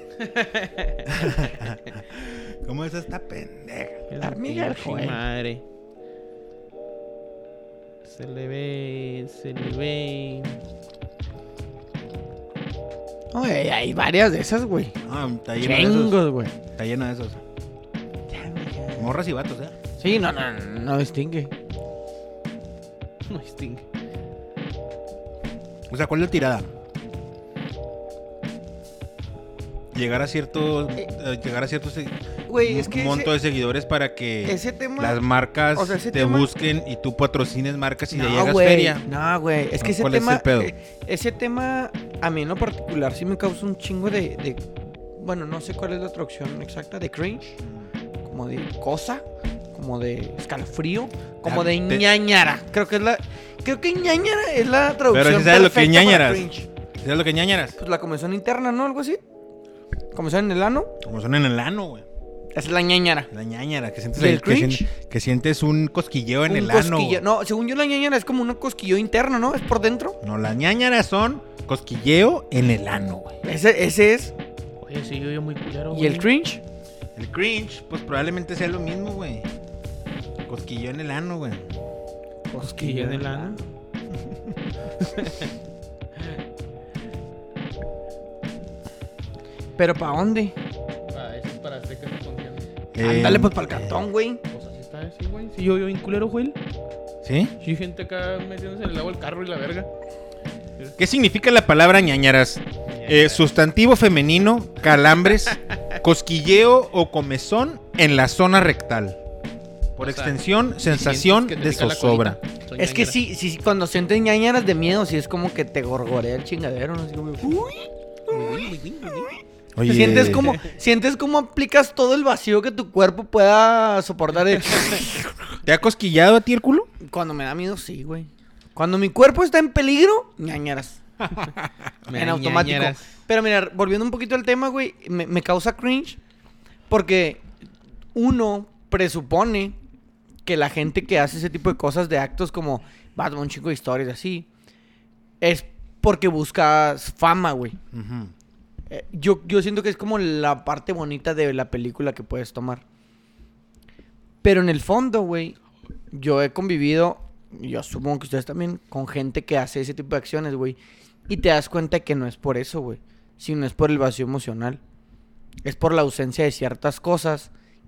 ¿Cómo es esta pendeja? La hormiga del Pinche Joel. Madre. Se le ve, se le ve. Oye, hay varias de esas, güey. Ah, está lleno de esos. Chingos, güey. Está lleno de esos. Morras y vatos, ¿eh? Sí, no, no, no, no distingue. No distingue. O sea, ¿cuál es la tirada? Llegar a ciertos. eh, llegar a ciertos. se- Güey, un es que monto ese, de seguidores para que ese tema... las marcas o sea, ese te tema- busquen y tú patrocines marcas y le No, llegas güey. feria. No, güey. Es que ese ¿Cuál es el tema. pedo? eh, ese tema, a mí en lo particular, sí me causa un chingo de. de- bueno, no sé cuál es la traducción exacta. De cringe. Como de cosa. Como de escalofrío. Como Ah, de te- ñañara. Creo que es la. Creo que ñañara es la traducción. sí sabes lo que perfecta para ñañaras. cringe. ¿Sabes lo que ñañaras? Pues la convención interna, ¿no? Algo así. Convención en el ano. Como son en el ano, güey. Esa es la ñañara. La ñañara, que sientes, ¿Del el- que, sien- cringe? que sientes un cosquilleo en Un el ano. cosquilla- güey. No, según yo la ñañara es como un cosquillo interno, ¿no? Es por dentro. No, las ñañaras son cosquilleo en el ano, güey. Ese, ese es. Oye, sí, yo, yo muy culero. ¿Y el güey. cringe? El cringe, pues probablemente sea lo mismo, güey. Cosquilleo en el ano, güey. Cosquilla en el ano. ¿Pero para dónde? Ah, eso es para aztecas y confianza. Ándale, Eh, pues para el cantón, güey. O sea, sí está así, güey. Sí, yo, yo bien culero, Joel. ¿Sí? Sí, gente acá metiéndose en el agua el carro y la verga. ¿Qué significa la palabra ñañaras? Eh, sustantivo femenino, calambres, cosquilleo o comezón en la zona rectal. Por O sea, extensión, sensación Sientes que te de pica la zozobra. colita. Soy Es que ñañera. sí, sí, cuando sientes ñañaras de miedo, sí es como que te gorgorea el chingadero, ¿no? Así como, uy. Sientes como, sientes como aplicas todo el vacío que tu cuerpo pueda soportar. de- ¿Te ha cosquillado a ti el culo? Cuando me da miedo, sí, güey. Cuando mi cuerpo está en peligro, ñañaras. Me en da automático. ñañaras. Pero mira, volviendo un poquito al tema, güey, me, me causa cringe porque uno presupone que la gente que hace ese tipo de cosas, de actos como Batman, un chico de historias así, es porque buscas fama, güey. Eh, yo, yo siento que es como la parte bonita de la película que puedes tomar. Pero en el fondo, güey, yo he convivido, yo supongo que ustedes también, con gente que hace ese tipo de acciones, güey. Y te das cuenta que no es por eso, güey. Sino es por el vacío emocional. Es por la ausencia de ciertas cosas